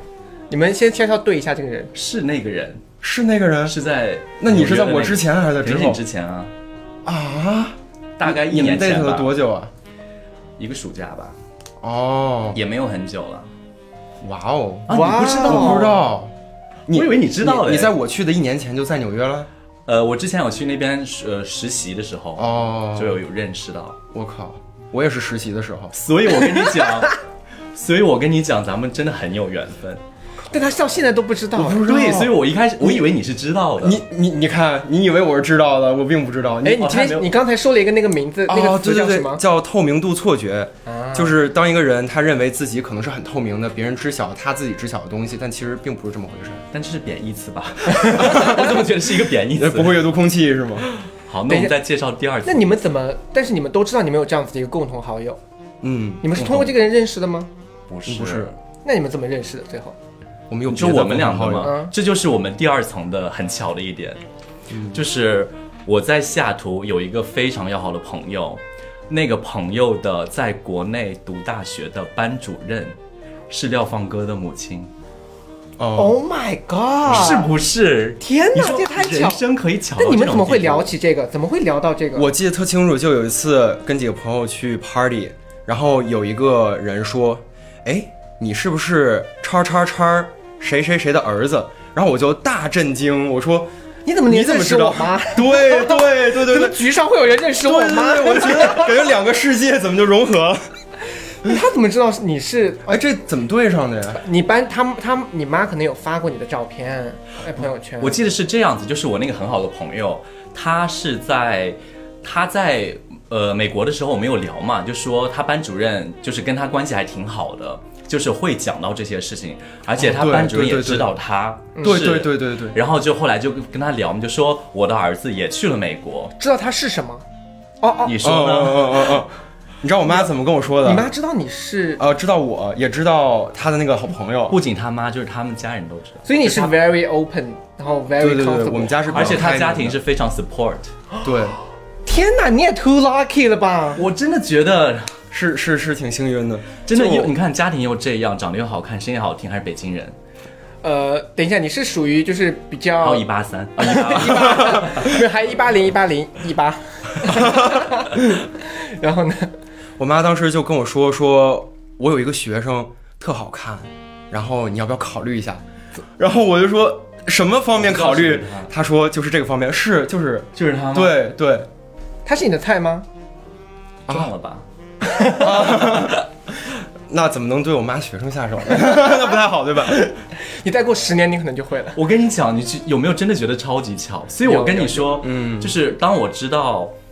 你们先悄悄对一下这个人，是那个人是那个人是在，那你是在我之前还是在之肯后定之前啊，啊？大概一你年们 date 前了吧，多久啊？一个暑假吧，哦，也没有很久了。哇哦，啊，哇你不知道？我不知。道，哦你我以为你知道嘞哎你在我去的一年前就在纽约了。呃，我之前有去那边呃实习的时候，哦就有有认识到。我靠，我也是实习的时候。所以我跟你 讲，所以我跟你讲，咱们真的很有缘分。但他到现在都不知道。对，所以我一开始我以为你是知道的，你你你看，你以为我是知道的，我并不知道。哎，你你哦今他还没有天你刚才说了一个那个名字，那哦个，对词对叫什对，么？叫透明度错觉，啊就是当一个人他认为自己可能是很透明的，别人知晓他自己知晓的东西，但其实并不是这么回事。但这是贬义词吧？ 我怎么觉得是一个贬义你词？呃不会。阅读空气是吗？好，那等我一下们再介绍第二那次。你们怎么？但是你们都知道你们有这样子的一个共同好友，嗯，你们是通过这个人认识的吗？不不是，那你们怎么认识的？最后我们有就别的我们两个朋友嘛，嗯这就是我们第二层的很巧的一点，嗯就是我在西雅图有一个非常要好的朋友，那个朋友的在国内读大学的班主任是廖放哥的母亲，哦， ，Oh my god！是不是？天你哪，说这太巧人！生可以巧到这种地那步。你们怎么会聊起这个？怎么会聊到这个？我记得特清楚，就有一次跟几个朋友去 party，然后有一个人说：“哎，你是不是叉叉叉谁谁谁的儿子？”然后我就大震惊，我说你怎：“么你连怎么认识知我道妈？？对对对对怎么对。局上会有人认识对我对妈？对，我觉得感觉两个世界怎么就融合了？ 他怎么知道是你是哎，这怎么对上的呀？你班？他他你妈可能有发过你的照片在朋友圈。我记得是这样子，就是我那个很好的朋友，他是在他在呃美国的时候，我们有聊嘛，就说他班主任就是跟他关系还挺好的，就是会讲到这些事情，而且他哦对班主任对也对对知道他，对是对对对对，然后就后来就跟他聊，我们就说我的儿子也去了美国，知道他是什么？哦哦，你你说呢？哦哦哦哦哦，你知道我妈怎么跟我说的？妈知道你是，呃，知道我也知道她的那个好朋友。不仅他妈，就是他们家人都知道，所以你是 very open，然后对 very 对 comfortable。对，我们家是比较而且他开家明庭的是非常 support。对，天哪，你也 too lucky 了吧？我真的觉得，是是是挺幸运的，真的又有你看家庭又这样，长得又好看，声音好听，还是北京人，呃，等一下，你是属于就是比然较后一八 三，啊188没有，还一八零一八零 一八。然后呢？我妈当时就跟我说，说我有一个学生特好看，然后你要不要考虑一下？然后我就说什么方面考我不虑知道是不是？她说就是这个方面，是就是就是他吗？，对对，他是你的菜吗？撞了吧？那怎么能对我妈学生下手呢？ 那不太好，对吧？嗯你再过十年，你可能就会了。我跟你讲，你去有没有真的觉得超级巧？所以我跟你说，嗯就是当我知道，